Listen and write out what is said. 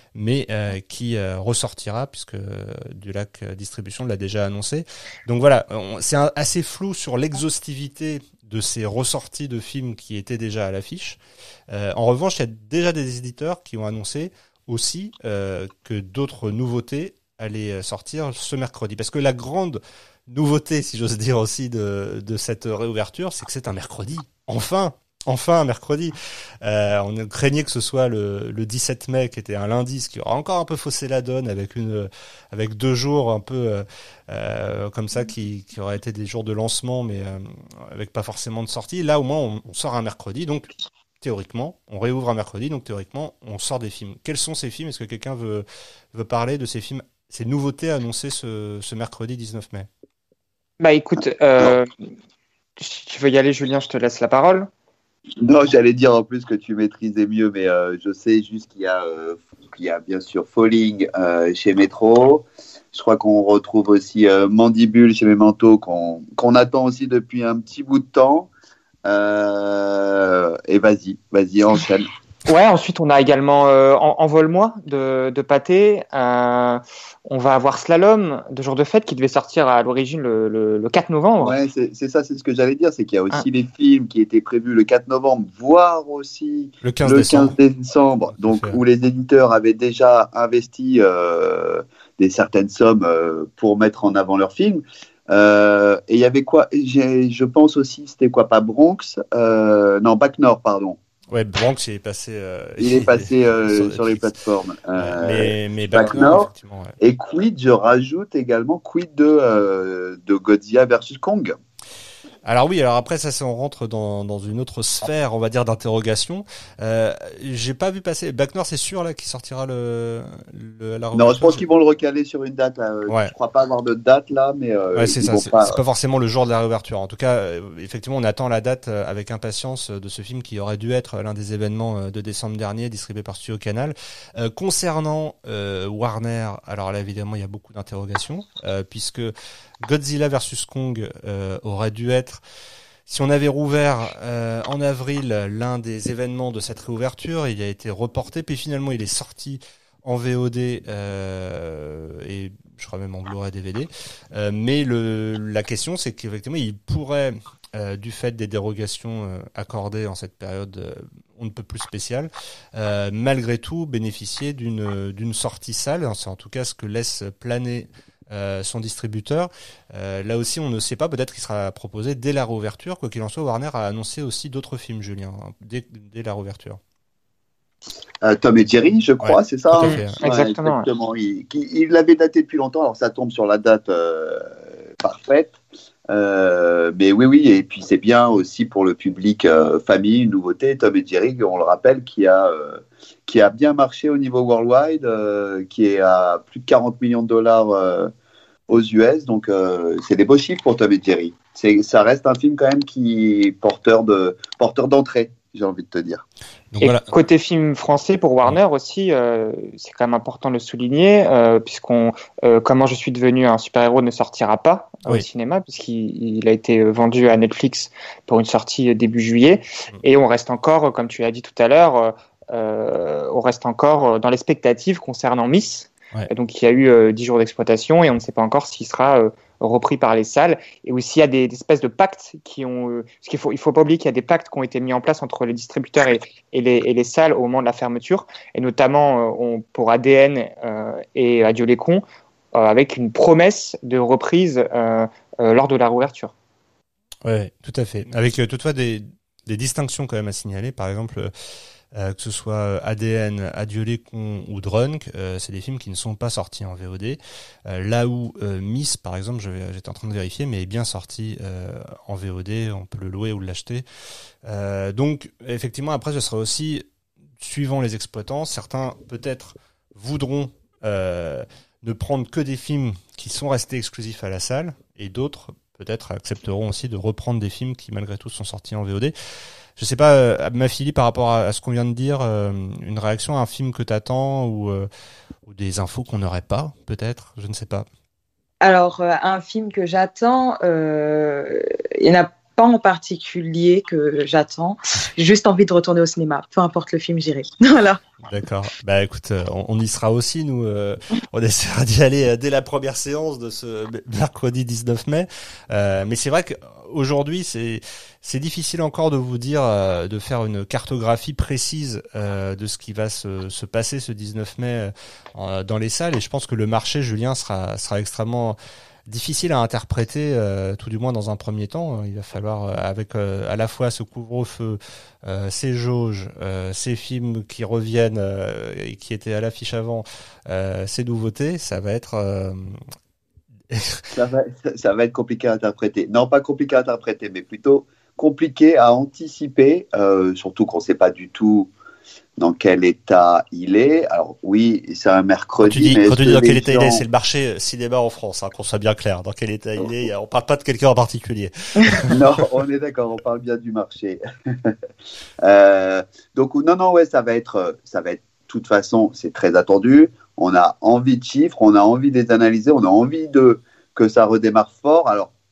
mais euh, qui euh, ressortira puisque euh, du lac distribution l'a déjà annoncé. Donc voilà, c'est assez flou sur l'exhaustivité de ces ressorties de films qui étaient déjà à l'affiche. Euh, en revanche, il y a déjà des éditeurs qui ont annoncé aussi euh, que d'autres nouveautés allaient euh, sortir ce mercredi. Parce que la grande nouveauté, si j'ose dire aussi, de, de cette réouverture, c'est que c'est un mercredi. Enfin Enfin, mercredi. Euh, on craignait que ce soit le, le 17 mai, qui était un lundi, ce qui aura encore un peu faussé la donne avec une, avec deux jours un peu euh, euh, comme ça qui, qui auraient été des jours de lancement, mais euh, avec pas forcément de sortie. Là, au moins, on, on sort un mercredi, donc théoriquement, on réouvre un mercredi, donc théoriquement, on sort des films. Quels sont ces films? Est-ce que quelqu'un veut, veut parler de ces films, ces nouveautés annoncées ce, ce mercredi 19 mai? Bah écoute, si tu veux y aller, Julien, je te laisse la parole. Non, j'allais dire en plus que tu maîtrisais mieux, mais euh, je sais juste qu'il y, a, euh, qu'il y a bien sûr Falling euh, chez Metro. Je crois qu'on retrouve aussi euh, Mandibule chez Memento qu'on qu'on attend aussi depuis un petit bout de temps. Euh, et vas-y, vas-y, enchaîne. Ouais, ensuite on a également euh, En- Envole-moi de, de Pathé. Euh, on va avoir Slalom de Jour de Fête qui devait sortir à l'origine le, le- le 4 novembre. Ouais, c'est ça, c'est ce que j'allais dire, c'est qu'il y a aussi les films qui étaient prévus le 4 novembre, voire aussi Le 15 le décembre. 15 décembre, donc où les éditeurs avaient déjà investi euh, des certaines sommes euh, pour mettre en avant leurs films. Euh, et il y avait quoi? Je pense aussi, c'était quoi? Pas Bronx euh, Non, Bac Nord, pardon. Ouais, Bronx, il est passé. euh, Il est passé euh, sur les plateformes. Euh, mais mais Back Back North, North. effectivement, ouais. Et quid, je rajoute également, quid de, de Godzilla versus Kong Alors oui, alors après ça, c'est on rentre dans, dans une autre sphère, on va dire d'interrogation. Euh, J'ai pas vu passer. Back North, c'est sûr là qui sortira le, le la Non, je pense qu'ils vont le recaler sur une date. Là. Ouais. Je crois pas avoir de date là, mais euh, Ouais, c'est ça. C'est pas- pas forcément le jour de la réouverture. En tout cas, euh, effectivement, on attend la date euh, avec impatience euh, de ce film qui aurait dû être l'un des événements euh, de décembre dernier, distribué par Studio Canal. Euh, concernant euh, Warner, alors là, évidemment, il y a beaucoup d'interrogations, euh, puisque Godzilla vs Kong euh, aurait dû être si on avait rouvert euh, en avril l'un des événements de cette réouverture, il a été reporté, puis finalement il est sorti en VOD euh, et je crois même en Blu-ray DVD. Euh, mais la question, c'est qu'effectivement, il pourrait, du fait des dérogations accordées en cette période, on ne peut plus spéciale, malgré tout bénéficier d'une sortie salle. C'est en tout cas ce que laisse planer euh, son distributeur. Euh, là aussi, on ne sait pas. Peut-être qu'il sera proposé dès la réouverture. Quoi qu'il en soit, Warner a annoncé aussi d'autres films, Julien, hein, dès, dès la réouverture. Euh, Tom et Jerry, je crois, Ouais, c'est ça tout à hein fait. Ouais, Exactement, exactement. Il, qui- il l'avait daté depuis longtemps, alors ça tombe sur la date euh, parfaite. Euh, mais oui, oui, et puis c'est bien aussi pour le public euh, famille, une nouveauté. Tom et Jerry, on le rappelle, qui a, euh, qui a bien marché au niveau worldwide, euh, qui est à plus de 40 millions de dollars euh, aux US. Donc euh, c'est des beaux chiffres pour Tom et Jerry. Ça reste un film quand même qui est porteur de porteur d'entrée. j'ai envie de te dire. Donc, et voilà. côté film français pour Warner aussi, euh, c'est quand même important de le souligner, euh, puisqu'on, euh, comment je suis devenu un super-héros ne sortira pas au cinéma, puisqu'il il a été vendu à Netflix pour une sortie début juillet, mm. et on reste encore, comme tu l'as dit tout à l'heure, on reste encore dans l'expectative concernant Miss. Donc il y a eu 10 jours d'exploitation et on ne sait pas encore s'il sera repris par les salles. Et aussi, il y a des, espèces de pactes qui ont. Euh, parce qu'il faut, il faut pas oublier qu'il y a des pactes qui ont été mis en place entre les distributeurs et, et, les, et les, salles au moment de la fermeture. Et notamment euh, on, pour ADN euh, et Adieu les cons, avec une promesse de reprise lors de la réouverture. Oui, tout à fait. Avec toutefois des, des distinctions quand même à signaler. Par exemple, euh, que ce soit euh, ADN, Adieu les cons ou Drunk, euh, c'est des films qui ne sont pas sortis en VOD. là où Miss, par exemple, j'étais en train de vérifier, mais est bien sorti en VOD, on peut le louer ou l'acheter. donc, effectivement, après, ce sera aussi suivant les exploitants. Certains, peut-être, voudront ne prendre que des films qui sont restés exclusifs à la salle, et d'autres, peut-être, accepteront aussi de reprendre des films qui, malgré tout, sont sortis en VOD. Je sais pas, euh, ma fille, par rapport à, ce qu'on vient de dire, euh, une réaction à un film que tu attends ou, euh, ou, des infos qu'on n'aurait pas, peut-être? Je ne sais pas. Alors, un film que j'attends, il n'y en a pas en particulier que j'attends. Juste envie de retourner au cinéma. Peu importe le film, j'irai. voilà. D'accord. Bah écoute, on, y sera aussi, nous. on essaiera d'y aller dès la première séance de ce mercredi 19 mai. mais c'est vrai qu'aujourd'hui, c'est c'est difficile encore de vous dire, euh, de faire une cartographie précise euh, de ce qui va se, se, passer ce 19 mai euh, dans les salles. Et je pense que le marché, Julien, sera, sera extrêmement difficile à interpréter, tout du moins dans un premier temps. Il va falloir, avec à la fois ce couvre-feu, ces jauges, ces films qui reviennent et qui étaient à l'affiche avant, ces nouveautés, ça va être ça, va, être compliqué à interpréter. Non, pas compliqué à interpréter, mais plutôt compliqué à anticiper, euh, surtout qu'on ne sait pas du tout dans quel état il est. Alors oui, c'est un mercredi. Quand tu dis, quand tu dis dans quel état il est, c'est le marché cinéma en France, hein, qu'on soit bien clair. Dans quel état il est, on parle pas de quelqu'un en particulier. non, on est d'accord, on parle bien du marché. euh, donc non, non, ouais, ça va être, ça va être. De toute façon, c'est très attendu. On a envie de chiffres, on a envie de les analyser, on a envie de que ça redémarre fort. Alors